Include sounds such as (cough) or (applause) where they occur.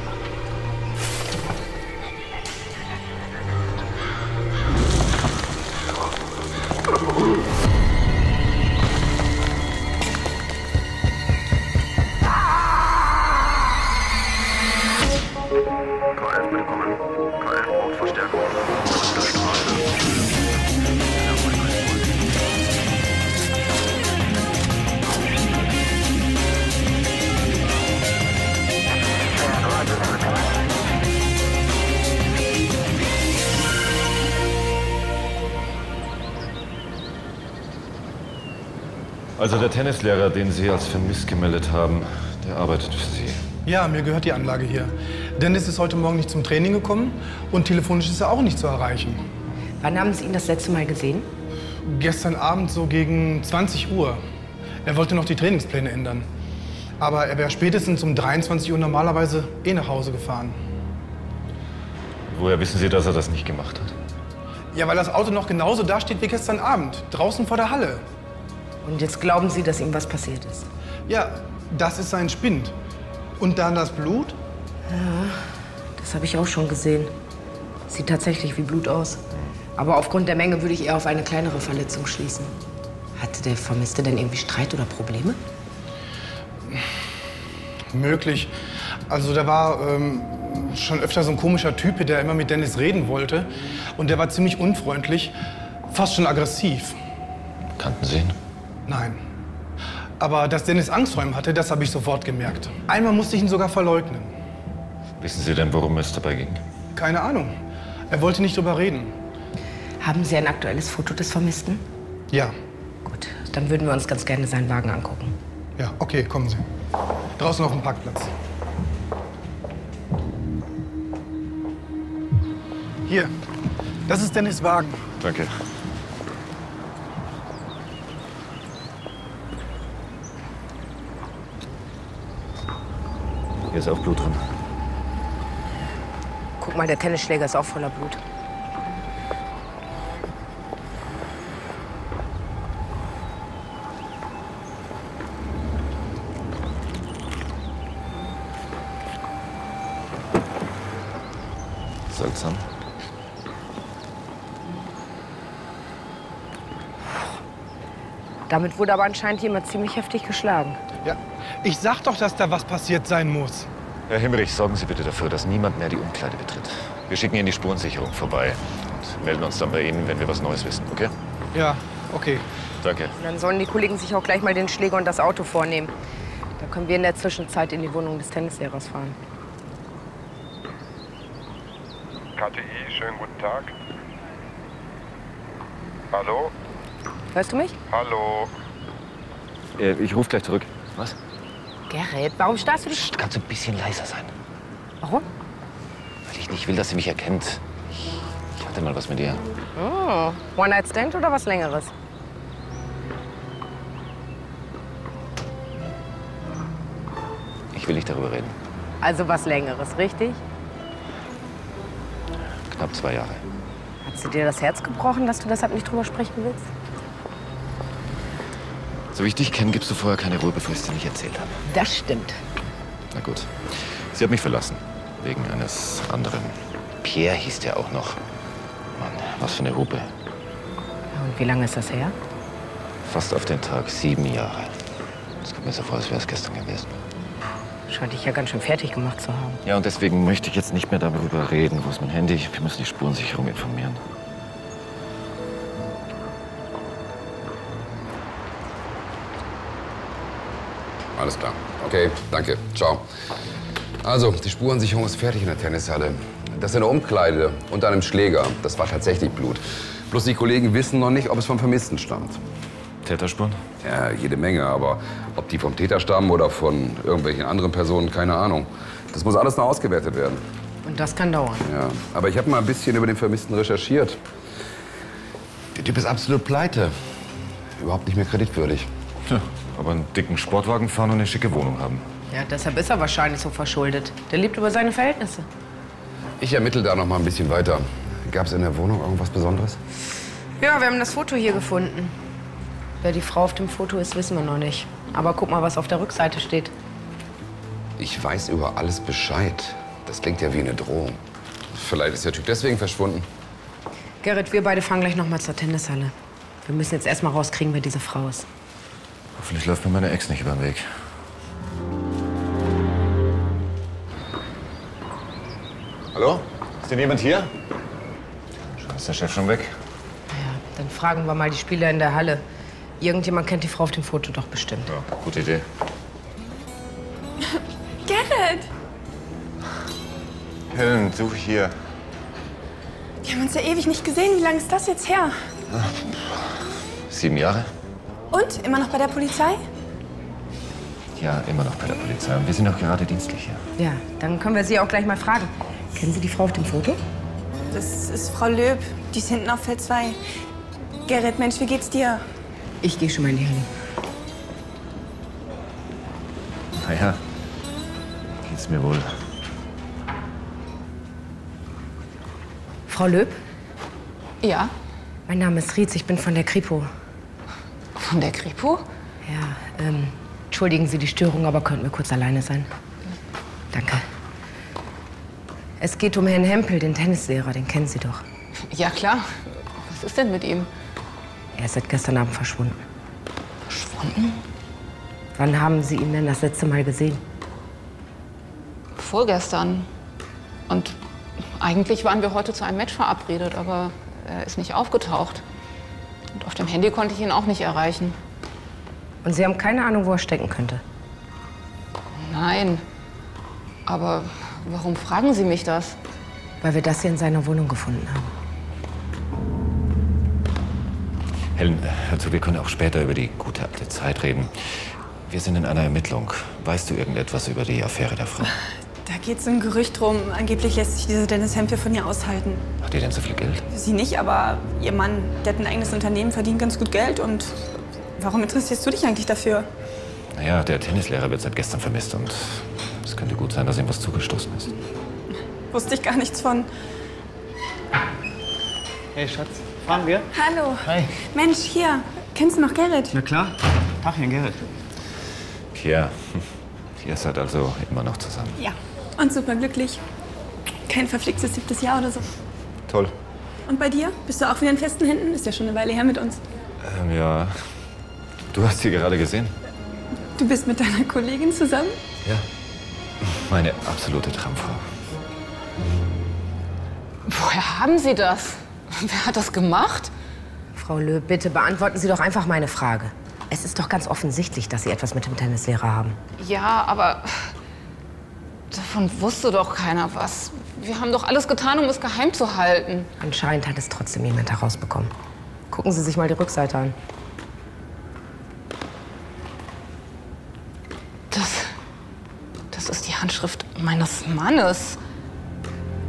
Also der Tennislehrer, den Sie als vermisst gemeldet haben, der arbeitet für Sie. Ja, mir gehört die Anlage hier. Dennis ist heute Morgen nicht zum Training gekommen und telefonisch ist er auch nicht zu erreichen. Wann haben Sie ihn das letzte Mal gesehen? Gestern Abend so gegen 20 Uhr. Er wollte noch die Trainingspläne ändern. Aber er wäre spätestens um 23 Uhr normalerweise eh nach Hause gefahren. Woher wissen Sie, dass er das nicht gemacht hat? Ja, weil das Auto noch genauso dasteht wie gestern Abend, draußen vor der Halle. Und jetzt glauben Sie, dass ihm was passiert ist? Ja, das ist sein Spind. Und dann das Blut? Das habe ich auch schon gesehen. Sieht tatsächlich wie Blut aus. Aber aufgrund der Menge würde ich eher auf eine kleinere Verletzung schließen. Hatte der Vermisste denn irgendwie Streit oder Probleme? Möglich. Also da war ähm, schon öfter so ein komischer Typ, der immer mit Dennis reden wollte. Und der war ziemlich unfreundlich, fast schon aggressiv. Kannten Sie ihn? Nein. Aber dass Dennis Angst vor ihm hatte, das habe ich sofort gemerkt. Einmal musste ich ihn sogar verleugnen. Wissen Sie denn, worum es dabei ging? Keine Ahnung. Er wollte nicht drüber reden. Haben Sie ein aktuelles Foto des Vermissten? Ja, Gut, dann würden wir uns ganz gerne seinen Wagen angucken. ja, okay, kommen Sie. Draußen auf dem Parkplatz. Hier, das ist Dennis Wagen. Danke. Hier ist auch Blut drin. Guck mal, der Tennisschläger ist auch voller Blut. Seltsam. Damit wurde aber anscheinend jemand ziemlich heftig geschlagen. Ja, ich sag doch, dass da was passiert sein muss. Herr Himmerich, sorgen Sie bitte dafür, dass niemand mehr die Umkleide betritt. Wir schicken Ihnen die Spurensicherung vorbei und melden uns dann bei Ihnen, wenn wir was Neues wissen, okay? Ja, okay. Danke. Und dann sollen die Kollegen sich auch gleich mal den Schläger und das Auto vornehmen. Da können wir in der Zwischenzeit in die Wohnung des Tennislehrers fahren. KTI, schönen guten Tag. Hallo? Hörst du mich? Hallo? Äh, Ich rufe gleich zurück. Was? Gerrit, warum starrst du dich? Kannst du ein bisschen leiser sein? Warum? Weil ich nicht will, dass sie mich erkennt. Ich- Ich hatte mal was mit ihr. Oh, One-Night-Stand oder was Längeres? Ich will nicht darüber reden. Also was Längeres, richtig? Knapp zwei Jahre. Hat sie dir das Herz gebrochen, dass du deshalb nicht drüber sprechen willst? So wie ich dich kenne, gibst du vorher keine Ruhe, bevor ich es dir nicht erzählt habe. Das stimmt. Na gut. Sie hat mich verlassen. Wegen eines anderen. Pierre hieß der auch noch. Mann, was für eine Hupe. Und wie lange ist das her? Fast auf den Tag sieben Jahre. Es kommt mir so vor, als wäre es gestern gewesen. Scheint dich ja ganz schön fertig gemacht zu haben. Ja, und deswegen möchte ich jetzt nicht mehr darüber reden. Wo ist mein Handy? Wir müssen die Spurensicherung informieren. Alles klar. Okay, danke. Ciao. Also, die Spurensicherung ist fertig in der Tennishalle. Das in der Umkleide und einem Schläger, das war tatsächlich Blut. Bloß die Kollegen wissen noch nicht, ob es vom Vermissten stammt. Täterspuren? Ja, jede Menge, aber ob die vom Täter stammen oder von irgendwelchen anderen Personen, keine Ahnung. Das muss alles noch ausgewertet werden. Und das kann dauern. Ja, aber ich habe mal ein bisschen über den Vermissten recherchiert. Der Typ ist absolut pleite. Überhaupt nicht mehr kreditwürdig. Ja, aber einen dicken Sportwagen fahren und eine schicke Wohnung haben. Ja, deshalb ist er wahrscheinlich so verschuldet. Der lebt über seine Verhältnisse. Ich ermittle da noch mal ein bisschen weiter. Gab es in der Wohnung irgendwas Besonderes? Ja, wir haben das Foto hier gefunden. Wer die Frau auf dem Foto ist, wissen wir noch nicht. Aber guck mal, was auf der Rückseite steht. Ich weiß über alles Bescheid. Das klingt ja wie eine Drohung. Vielleicht ist der Typ deswegen verschwunden. Gerrit, wir beide fahren gleich noch mal zur Tennishalle. Wir müssen jetzt erst mal rauskriegen, wer diese Frau ist. Hoffentlich läuft mir meine Ex nicht über den Weg. Hallo? Ist denn jemand hier? Ist der Chef schon weg? Ja, dann fragen wir mal die Spieler in der Halle. Irgendjemand kennt die Frau auf dem Foto doch bestimmt. Ja, gute Idee. Gerrit! Helen, du hier. Wir haben uns ja ewig nicht gesehen. Wie lange ist das jetzt her? Sieben Jahre? Und? Immer noch bei der Polizei? Ja, immer noch bei der Polizei. Und wir sind doch gerade dienstlich hier. Ja, dann können wir sie auch gleich mal fragen. Kennen Sie die Frau auf dem Foto? Das ist Frau Löb. Die ist hinten auf Feld 2. Gerrit, Mensch, wie geht's dir? Ich gehe schon mal in die Halle. Naja, geht's mir wohl. Frau Löb, Ja, mein Name ist Rietz, ich bin von der Kripo. von der Kripo? Ja, ähm, entschuldigen Sie die Störung, aber könnten wir kurz alleine sein? Danke. Es geht um Herrn Hempel, den Tennislehrer, den kennen Sie doch. Ja, klar. Was ist denn mit ihm? Er ist seit gestern Abend verschwunden. Verschwunden? Wann haben Sie ihn denn das letzte Mal gesehen? Vorgestern. Und eigentlich waren wir heute zu einem Match verabredet, aber er ist nicht aufgetaucht. Und auf dem Handy konnte ich ihn auch nicht erreichen. Und Sie haben keine Ahnung, wo er stecken könnte. Nein. Aber warum fragen Sie mich das? Weil wir das hier in seiner Wohnung gefunden haben. Helen, äh, hör zu, wir können auch später über die gute alte Zeit reden. Wir sind in einer Ermittlung. Weißt du irgendetwas über die Affäre der Frau? Da geht's um Gerücht rum. Angeblich lässt sich diese Dennis Hempel von ihr aushalten. Hat die denn so viel Geld? Sie nicht, aber ihr Mann, der hat ein eigenes Unternehmen, verdient ganz gut Geld. Und warum interessierst du dich eigentlich dafür? Naja, der Tennislehrer wird seit gestern vermisst und es könnte gut sein, dass ihm was zugestoßen ist. Wusste ich gar nichts von. Hey Schatz, fahren wir? Hallo. Hi. Mensch, hier. Kennst du noch Gerrit? Na klar. Ach, Herr Gerrit. Pierre. hm, Pierre seid also immer noch zusammen. Ja. Und super glücklich. Kein verflixtes siebtes Jahr oder so. Toll. Und bei dir? Bist du auch wieder in festen Händen? Ist ja schon eine Weile her mit uns. Ähm, ja. Du hast sie gerade gesehen? Du bist mit deiner Kollegin zusammen? Ja. Meine absolute Traumfrau. Woher haben Sie das? (laughs) Wer hat das gemacht? Frau Löb, bitte beantworten Sie doch einfach meine Frage. Es ist doch ganz offensichtlich, dass Sie etwas mit dem Tennislehrer haben. Ja, aber davon wusste doch keiner was. Wir haben doch alles getan, um es geheim zu halten. Anscheinend hat es trotzdem jemand herausbekommen. Gucken Sie sich mal die Rückseite an. Das, das ist die Handschrift meines Mannes.